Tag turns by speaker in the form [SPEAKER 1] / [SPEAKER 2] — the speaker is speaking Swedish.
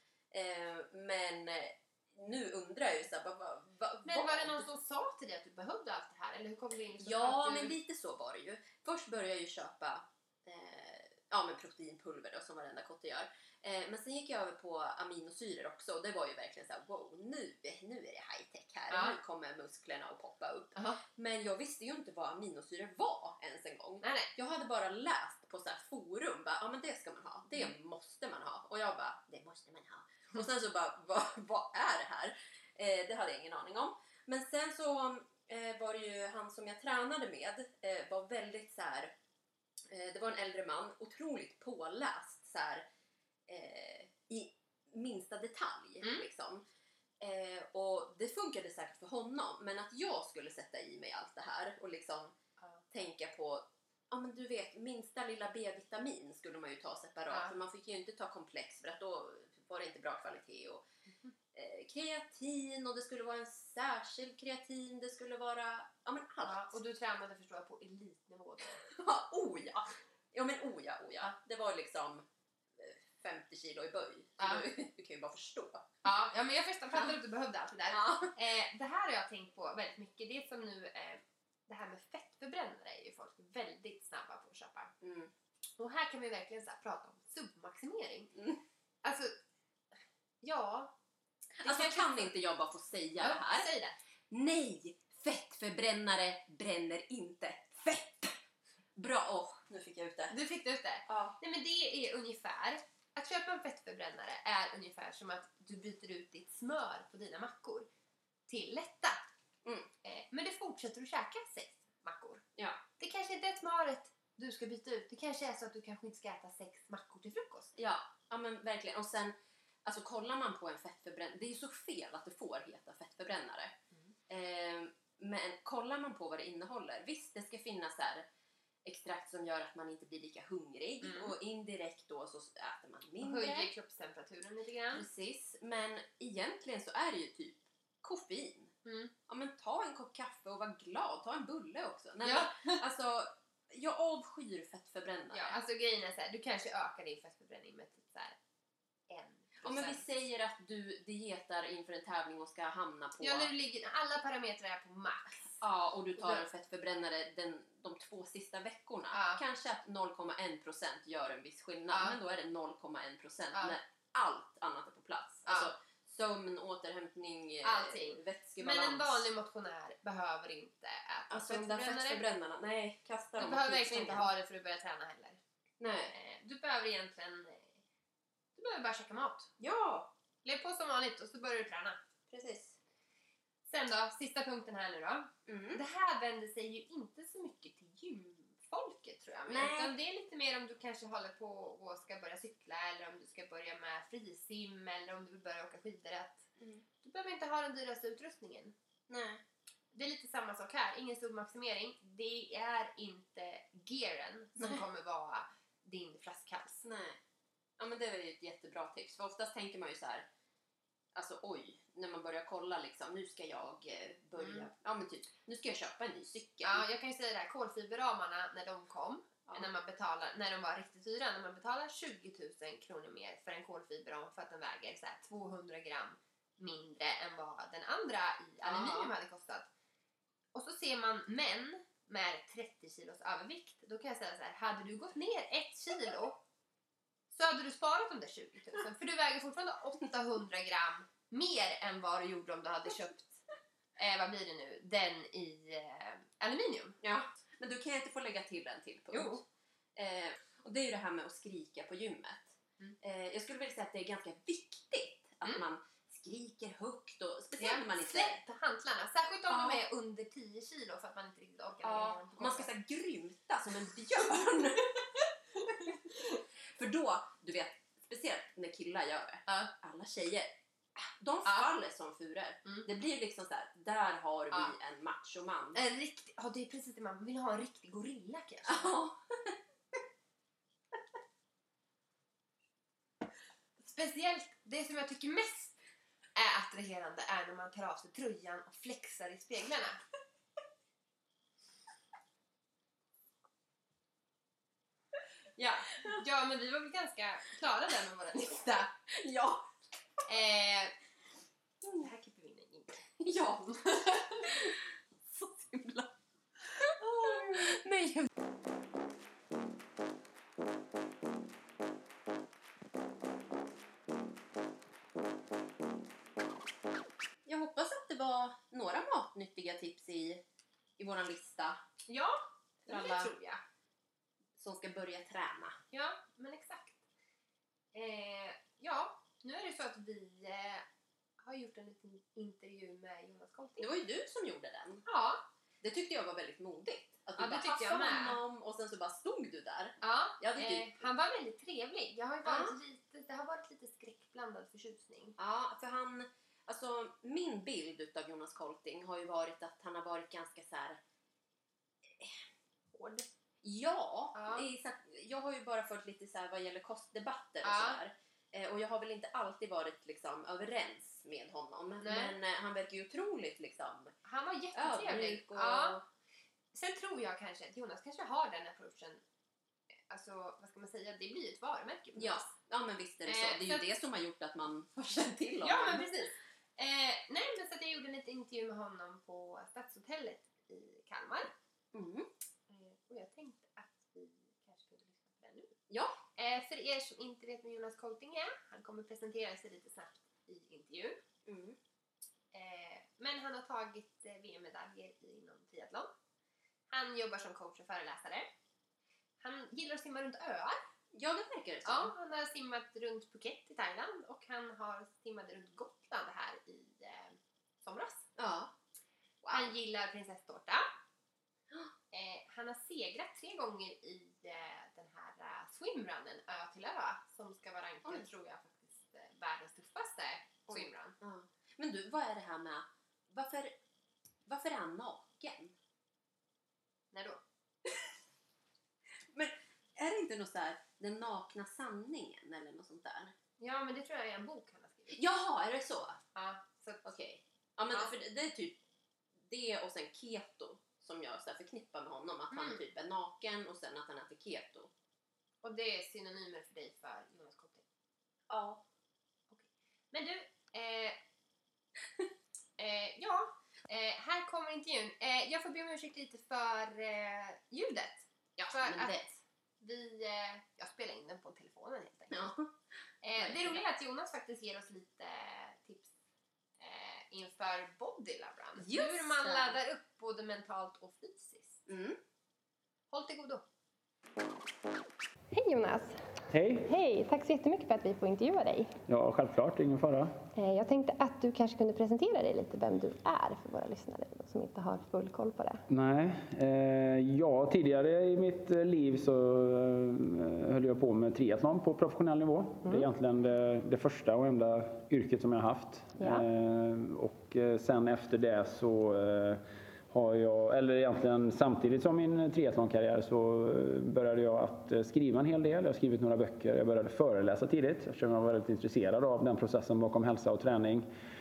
[SPEAKER 1] Eh, men eh, nu undrar jag ju så här, vad, vad, vad,
[SPEAKER 2] Men var det någon som sa till dig att du behövde allt det här? Eller hur kom du in? så
[SPEAKER 1] Ja,
[SPEAKER 2] du...
[SPEAKER 1] men lite så var det ju. Först började jag ju köpa eh, ja, men proteinpulver då, som varenda kotte gör. Eh, men sen gick jag över på aminosyror också och det var ju verkligen så här: wow, nu, nu är det high tech här.
[SPEAKER 2] Ja.
[SPEAKER 1] Nu kommer musklerna att poppa upp.
[SPEAKER 2] Jaha.
[SPEAKER 1] Men jag visste ju inte vad aminosyror var ens en gång.
[SPEAKER 2] Nej, nej.
[SPEAKER 1] Jag hade bara läst på så här forum, bara, ja men det ska man ha, det
[SPEAKER 2] Mm.
[SPEAKER 1] måste man ha. Och jag bara, det måste man ha. Och sen så bara, vad, vad är det här? Eh, det hade jag ingen aning om. Men sen så eh, var det ju han som jag tränade med, eh, var väldigt så här. Eh, det var en äldre man, otroligt påläst så här, eh, i minsta detalj.
[SPEAKER 2] Mm.
[SPEAKER 1] Liksom. Eh, och det funkade säkert för honom, men att jag skulle sätta i mig allt det här och liksom
[SPEAKER 2] Ja.
[SPEAKER 1] tänka på Ja men du vet, minsta lilla B-vitamin skulle man ju ta separat
[SPEAKER 2] Ja.
[SPEAKER 1] för man fick ju inte ta komplex för att då var det inte bra kvalitet. Och, eh, kreatin och det skulle vara en särskild kreatin, det skulle vara ja men allt.
[SPEAKER 2] och du tränade förstår jag på elitnivå då.
[SPEAKER 1] Ja, oh ja! Ja men oh ja, oh ja. Det var liksom 50 kilo i böj.
[SPEAKER 2] Ja.
[SPEAKER 1] Du, du kan ju bara förstå.
[SPEAKER 2] Ja, ja men jag förstår fattar att du behövde allt det där.
[SPEAKER 1] Ja.
[SPEAKER 2] Eh, det här har jag tänkt på väldigt mycket. Det som nu, eh, det här med fettförbrännare är ju folk väldigt snabba på att köpa.
[SPEAKER 1] Mm.
[SPEAKER 2] Och här kan vi verkligen så prata om submaximering.
[SPEAKER 1] Mm.
[SPEAKER 2] Alltså, ja. det
[SPEAKER 1] Alltså
[SPEAKER 2] kanske-
[SPEAKER 1] kan inte jag bara få säga
[SPEAKER 2] ja,
[SPEAKER 1] det här?
[SPEAKER 2] Säg det.
[SPEAKER 1] Nej! Fettförbrännare bränner inte fett! Bra! Åh, nu fick jag ut det.
[SPEAKER 2] Du fick det ut det.
[SPEAKER 1] Ja.
[SPEAKER 2] Nej men det är ungefär, att köpa en fettförbrännare är ungefär som att du byter ut ditt smör på dina mackor till lätta.
[SPEAKER 1] Mm.
[SPEAKER 2] Eh, men du fortsätter att käka sex mackor.
[SPEAKER 1] Ja.
[SPEAKER 2] Det kanske inte är smöret du ska byta ut. Det kanske är så att du kanske inte ska äta sex mackor till frukost.
[SPEAKER 1] Ja, ja men verkligen. Och sen, alltså kollar man på en fettförbrännare, det är ju så fel att det får heta fettförbrännare. Eh, men kollar man på vad det innehåller, visst det ska finnas så här extrakt som gör att man inte blir lika hungrig
[SPEAKER 2] Mm.
[SPEAKER 1] och indirekt då så äter man
[SPEAKER 2] Och
[SPEAKER 1] mindre.
[SPEAKER 2] höjer kroppstemperaturen lite grann.
[SPEAKER 1] Precis, men egentligen så är det ju typ koffein.
[SPEAKER 2] Mm.
[SPEAKER 1] Ja men ta en kopp kaffe och var glad, ta en bulle också. Nej,
[SPEAKER 2] Ja.
[SPEAKER 1] men, alltså, jag avskyr fettförbrännare.
[SPEAKER 2] ja, alltså grejen är så här, du kanske ökar din fettförbränning med typ så här en
[SPEAKER 1] Ja, men vi säger att du dietar inför en tävling och ska hamna på...
[SPEAKER 2] Ja, när du ligger, alla parametrar är på max.
[SPEAKER 1] Ja, och du tar en fettförbrännare den, de två sista veckorna.
[SPEAKER 2] Ja.
[SPEAKER 1] Kanske att 0,1% gör en viss skillnad,
[SPEAKER 2] Ja.
[SPEAKER 1] men då är det 0,1%
[SPEAKER 2] Ja.
[SPEAKER 1] när allt annat är på plats.
[SPEAKER 2] Ja.
[SPEAKER 1] Alltså sömn, återhämtning, eh,
[SPEAKER 2] Allting. Men
[SPEAKER 1] vätskebalans.
[SPEAKER 2] en vanlig motionär behöver inte äta
[SPEAKER 1] Alltså
[SPEAKER 2] fettförbrännare.
[SPEAKER 1] fettförbrännarna, nej, kasta
[SPEAKER 2] Du
[SPEAKER 1] dem
[SPEAKER 2] behöver
[SPEAKER 1] åt
[SPEAKER 2] verkligen inte ha det för att börja träna heller.
[SPEAKER 1] Nej.
[SPEAKER 2] Eh, Du behöver egentligen... eh, Du behöver bara käka mat.
[SPEAKER 1] Ja,
[SPEAKER 2] Lev på som vanligt och så börjar du träna.
[SPEAKER 1] precis.
[SPEAKER 2] Sen då, sista punkten här nu då.
[SPEAKER 1] Mm.
[SPEAKER 2] Det här vänder sig ju inte så mycket till gymfolket tror jag.
[SPEAKER 1] Nej.
[SPEAKER 2] Utan det är lite mer om du kanske håller på och ska börja cykla eller om du ska börja med frisim eller om du vill börja åka skidor.
[SPEAKER 1] Mm.
[SPEAKER 2] Du behöver inte ha den dyraste utrustningen.
[SPEAKER 1] Nej.
[SPEAKER 2] Det är lite samma sak här, ingen submaximering. Det är inte gearen som
[SPEAKER 1] Nej.
[SPEAKER 2] kommer vara din flaskhals.
[SPEAKER 1] Nej. Ja men det var ju ett jättebra tips. För oftast tänker man ju så här. Alltså oj, när man börjar kolla liksom. Nu ska jag eh, börja.
[SPEAKER 2] Mm.
[SPEAKER 1] Ja men typ. Nu ska jag köpa en ny cykel.
[SPEAKER 2] Ja, jag kan ju säga det här, kolfiberramarna när de kom,
[SPEAKER 1] Ja.
[SPEAKER 2] när, man betalar, när de var riktigt dyra, när man betalar 20 000 kronor mer för en kolfiberram för att den väger så här 200 gram mindre än vad den andra i aluminium hade kostat. Och så ser man män med 30 kilos övervikt. Då kan jag säga så här, hade du gått ner ett kilo så hade du sparat de där 20 000. För du väger fortfarande 800 gram mer än vad du gjorde om du hade köpt, eh, vad blir det nu, den i eh, aluminium.
[SPEAKER 1] Ja. Men du kan jag inte få lägga till en till punkt? Eh, och det är ju det här med att skrika på gymmet.
[SPEAKER 2] Mm.
[SPEAKER 1] Eh, jag skulle vilja säga att det är ganska viktigt att
[SPEAKER 2] Mm.
[SPEAKER 1] man skriker högt och speciellt när man inte...
[SPEAKER 2] Släpp hantlarna, särskilt om
[SPEAKER 1] Ja.
[SPEAKER 2] de är under 10 kilo för att man inte riktigt orkar
[SPEAKER 1] Ja, man ska så här grymta som en björn. då, du vet, speciellt när killar gör det.
[SPEAKER 2] Ja.
[SPEAKER 1] Alla tjejer, de faller som furor.
[SPEAKER 2] Mm.
[SPEAKER 1] Det blir liksom så här, där har vi
[SPEAKER 2] Ja.
[SPEAKER 1] en machoman.
[SPEAKER 2] En riktig, ja, det är precis det man vill ha, en riktig gorilla kanske. Speciellt, det som jag tycker mest är attraherande är när man tar av sig tröjan och flexar i speglarna. Ja, ja men vi var väl ganska klara där med våra lista.
[SPEAKER 1] ja.
[SPEAKER 2] Eh, det här klipper vi in.
[SPEAKER 1] Ja. Så himla... Nej. Jag hoppas att det var några matnyttiga tips i, i vår lista
[SPEAKER 2] Ja, det
[SPEAKER 1] alla-
[SPEAKER 2] tror jag.
[SPEAKER 1] Ska börja träna.
[SPEAKER 2] Ja, men exakt. Eh, ja, nu är det så att vi eh, har gjort en liten intervju med Jonas Kolting.
[SPEAKER 1] Det var ju du som gjorde den.
[SPEAKER 2] Ja,
[SPEAKER 1] Det tyckte jag var väldigt modigt. Att du
[SPEAKER 2] Ja,
[SPEAKER 1] bara
[SPEAKER 2] tyckte med.
[SPEAKER 1] honom och sen så bara stod du där.
[SPEAKER 2] ja.
[SPEAKER 1] Jag hade
[SPEAKER 2] Eh, han var väldigt trevlig. Jag har ju varit
[SPEAKER 1] Ja.
[SPEAKER 2] lite, det har varit lite skräckblandad förtjusning.
[SPEAKER 1] ja, för han... Alltså min bild utav Jonas Kolting har ju varit att han har varit ganska så här.
[SPEAKER 2] Hård.
[SPEAKER 1] Ja,
[SPEAKER 2] Ja.
[SPEAKER 1] i så- jag har ju bara följt lite så här vad gäller kostdebatter och
[SPEAKER 2] Ja.
[SPEAKER 1] sådär. Eh, och jag har väl inte alltid varit liksom överens med honom.
[SPEAKER 2] Nej.
[SPEAKER 1] Men eh, han verkar ju otroligt liksom
[SPEAKER 2] Han var jättetrevlig.
[SPEAKER 1] och...
[SPEAKER 2] Ja. Sen tror jag kanske att Jonas kanske har den approachen. Alltså, vad ska man säga? Det blir ju ett varumärke.
[SPEAKER 1] Ja, ja men visst är det så.
[SPEAKER 2] Eh,
[SPEAKER 1] Det är ju
[SPEAKER 2] att-
[SPEAKER 1] det som har gjort att man har känt till honom.
[SPEAKER 2] Ja, men precis. Eh, nej, men så att jag gjorde en liten intervju med honom på Stadshotellet i Kalmar.
[SPEAKER 1] Mm.
[SPEAKER 2] Eh, och jag tänkte att vi kanske kunde lyssna på den nu.
[SPEAKER 1] Ja.
[SPEAKER 2] Eh, för er som inte vet vem Jonas Kolting är, han kommer presentera sig lite snabbt i intervjun.
[SPEAKER 1] Mm.
[SPEAKER 2] Eh, men han har tagit eh, VM-medaljer inom triathlon. Han jobbar som coach och föreläsare. Han gillar att simma runt öar.
[SPEAKER 1] Ja, det verkar det som.
[SPEAKER 2] Ja, han har simmat runt Phuket i Thailand och han har simmat runt Gotland här i eh, somras.
[SPEAKER 1] Ja.
[SPEAKER 2] Han gillar prinsesstårta. Eh, han har segrat tre gånger i eh, den här uh, swimrunnen Ö till Ö som ska vara rankad,
[SPEAKER 1] Oj.
[SPEAKER 2] tror jag, faktiskt eh, världens tuffaste
[SPEAKER 1] Oj.
[SPEAKER 2] swimrun.
[SPEAKER 1] Ja. Men du, vad är det här med... Varför, varför är han naken?
[SPEAKER 2] När då?
[SPEAKER 1] Är det inte något så här, den nakna sanningen eller något sånt där?
[SPEAKER 2] Ja, men det tror jag är en bok han har skrivit.
[SPEAKER 1] Jaha, är det så?
[SPEAKER 2] Ja, så att,
[SPEAKER 1] Okej. Ja, men
[SPEAKER 2] Ja.
[SPEAKER 1] för det, det är typ det och sen keto som jag så här förknippar med honom. Att han
[SPEAKER 2] Mm.
[SPEAKER 1] typ är naken och sen att han äter keto.
[SPEAKER 2] och det är synonymer för dig för Jonas Kolting.
[SPEAKER 1] Ja.
[SPEAKER 2] Men du, eh, eh, ja, eh, här kommer intervjun. Eh, jag får be om ursäkt lite för eh, ljudet.
[SPEAKER 1] Ja,
[SPEAKER 2] För
[SPEAKER 1] men
[SPEAKER 2] att-
[SPEAKER 1] det...
[SPEAKER 2] Vi, eh, jag spelar in den på telefonen helt enkelt.
[SPEAKER 1] Ja.
[SPEAKER 2] Eh, det roliga är att Jonas faktiskt ger oss lite eh, inför Body.
[SPEAKER 1] Just
[SPEAKER 2] Hur man
[SPEAKER 1] det.
[SPEAKER 2] laddar upp både mentalt och fysiskt.
[SPEAKER 1] Mm.
[SPEAKER 2] Håll till godo.
[SPEAKER 3] Hej Jonas!
[SPEAKER 4] Hej!
[SPEAKER 3] Hej! Tack så jättemycket för att vi får intervjua dig.
[SPEAKER 4] Ja, självklart, ingen fara.
[SPEAKER 3] Eh, Jag tänkte att du kanske kunde presentera dig lite, vem du är för våra lyssnare som inte har full koll på det.
[SPEAKER 4] Nej, eh, ja, tidigare i mitt eh, liv så höll jag på med triathlon på professionell nivå. Det är egentligen det, det första och enda yrket som jag har haft.
[SPEAKER 3] Ja.
[SPEAKER 4] Och sen efter det så har jag, eller egentligen samtidigt som min triathlonkarriär så eh, började jag att eh, skriva en hel del. Jag har skrivit några böcker. Jag började föreläsa tidigt eftersom jag var väldigt intresserad av den processen bakom hälsa och träning